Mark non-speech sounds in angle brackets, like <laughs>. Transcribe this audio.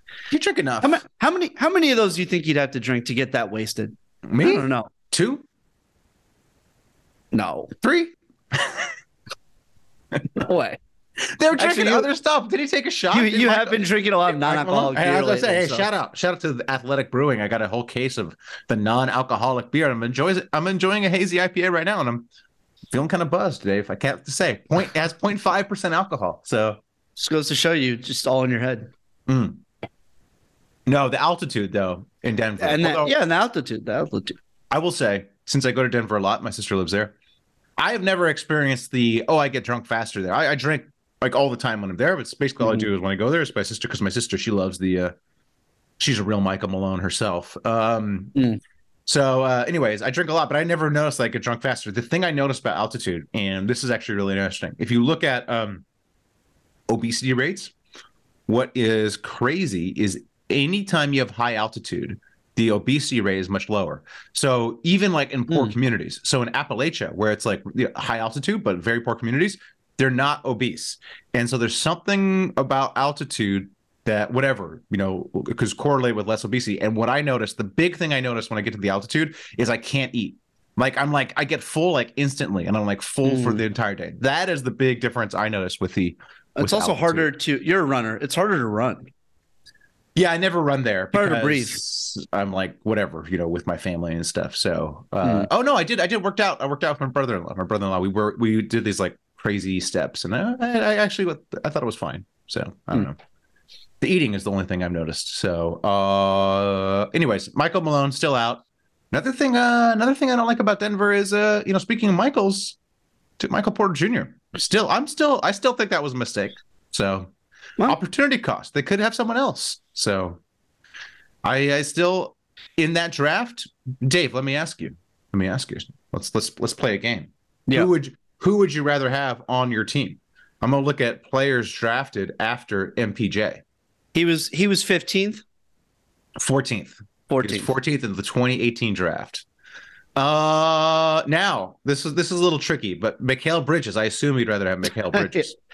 You drink enough. How, ma- how many how many of those do you think you'd have to drink to get that wasted? I Me? don't know. Two, No three. way. They were drinking Actually, you- other stuff. Did he take a shot? <laughs> You Did you have Michael- been drinking a lot of non-alcoholic Hey, I beer. was gonna say, lately, hey, so- shout out, shout out to the Athletic Brewing. I got a whole case of the non-alcoholic beer. I'm enjoying, I'm enjoying a hazy IPA right now, and I'm feeling kind of buzzed, Dave. I can't say point it has 0.5 percent alcohol. So Just goes to show you, just all in your head. mm. no, the altitude though in Denver. and that, Although, yeah, and the altitude, the altitude. I will say, since I go to Denver a lot, my sister lives there. I have never experienced the oh, I get drunk faster there. I, I drink like all the time when I'm there, but it's basically all I do is when I go there is my sister because my sister she loves the uh she's a real Michael Malone herself. Um Mm. so uh anyways, I drink a lot, but I never noticed that I get drunk faster. The thing I noticed about altitude, and this is actually really interesting, if you look at um obesity rates, what is crazy is anytime you have high altitude, the obesity rate is much lower. So even like in poor communities, so in Appalachia, where it's like you know, high altitude but very poor communities, they're not obese. And so there's something about altitude that whatever you know because correlate with less obesity. And what I noticed, the big thing I noticed when I get to the altitude is I can't eat. Like I'm like I get full like instantly, and I'm like full for Mm. the entire day. That is the big difference I noticed with the. It's with also altitude. harder to. You're a runner. It's harder to run. Yeah, I never run there. Harder to breathe. because I'm like whatever, you know, with my family and stuff. So, Hmm. uh, oh no, I did. I did worked out. I worked out with my brother-in-law. My brother-in-law. We were we did these like crazy steps, and I, I I actually I thought it was fine. So I Hmm. don't know. The eating is the only thing I've noticed. So, uh, anyways, Michael Malone still out. Another thing, uh, another thing I don't like about Denver is, uh, you know, speaking of Michaels, to Michael Porter Jr. Still, I'm still, I still think that was a mistake. So, Well- opportunity cost. They could have someone else. So, I, I still in that draft, Dave. Let me ask you. Let me ask you. Let's let's let's play a game. Yeah. Who would who would you rather have on your team? I'm gonna look at players drafted after MPJ. He was he was 15th, 14th. 14th. 14th of the 2018 draft. Uh now this is this is a little tricky, but Mikhail Bridges, I assume you'd rather have Mikhail Bridges.